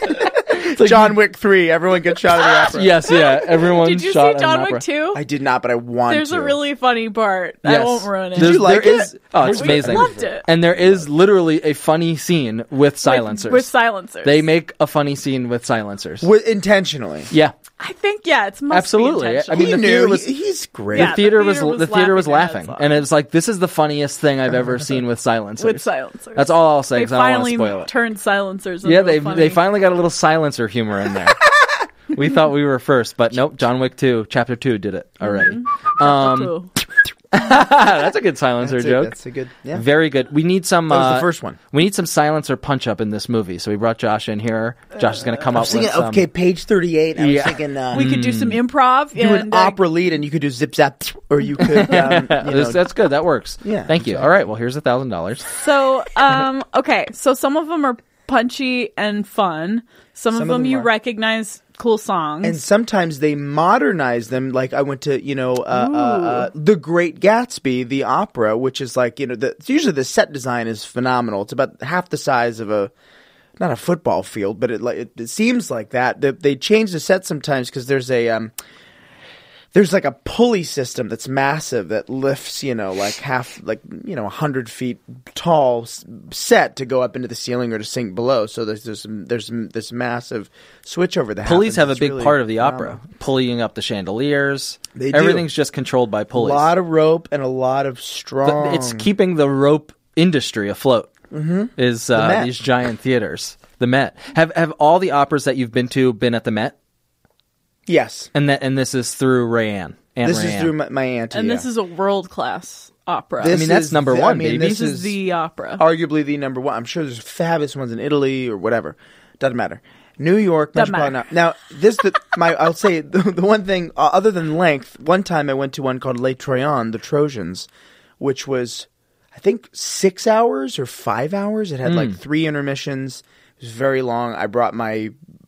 John Wick three. Everyone gets shot at the opera. Yes, yeah, everyone Did you shot see at an John opera. Wick 2? I did not, but I want. There's to. a really funny part. I Yes. won't ruin it. There's- you like there it? is- oh, it's We amazing. loved it. And there is literally a funny scene with With- silencers. With silencers. They make a funny scene with silencers. Wi- intentionally. yeah, I think, yeah, it's must be Absolutely. I I intentional. mean, mean, he the knew theater was- he- he's great. the Yeah. theater was theater was the theater was laughing laughing, their heads and it's like this is the funniest thing I've ever seen with silencers. with silencers. That's all I'll say. They 'cause I don't want finally to spoil it. turned silencers. yeah, into a they funny- they finally got a little silencer humor in there. we thought we were first, but nope. John Wick Two, Chapter Two, did it already. Mm-hmm. Ah, Cool. that's a good silencer That's a, joke. That's a good. Yeah. Very good. We need some. That was the uh, first one. We need some silencer punch up in this movie. So we brought Josh in here. Josh is going to come up with some. Uh, okay, page thirty-eight. I um, Yeah. was thinking. Uh, we could do some improv do and an uh, opera lead, and you could do zip zap, or you could. Um, you That's- know, that's good. That works. Yeah, Thank you. All right. Well, here's a thousand dollars. So, um, okay, so some of them are punchy and fun. Some, of them, you are. recognize cool songs. and sometimes they modernize them. Like I went to, you know, uh, uh, uh, the Great Gatsby, the opera, which is like, you know, the, it's usually the set design is phenomenal. It's about half the size of a not a football field, but it like it, it seems like that. They, they change the set sometimes because there's a um, there's like a pulley system that's massive that lifts, you know, like half, like you know, hundred feet tall s- set to go up into the ceiling or to sink below. So there's there's there's this massive switch over the. Pulleys have a big part of the opera, pulleying up the chandeliers. They do. Everything's just controlled by A pulleys. lot of rope and a lot of Th- strong. it's keeping the rope industry afloat. Mm-hmm. Is uh, Met. these giant theaters? The Met have have all the operas that you've been to been at the Met, yes. and that and this is through Rayanne. Aunt This Rayanne. is through my, my auntie. And yeah. this is a world class opera. This mean, that's is number the- one, I mean, baby. This, this is the opera. arguably the number one. I'm sure there's fabulous ones in Italy or whatever. Doesn't matter. New York Doesn't matter. metropolitan. Now, this the my I'll say the, the one thing uh, other than length. One time I went to one called Les Troyens, the Trojans, which was I think six hours or five hours. It had like three intermissions. It was very long. I brought my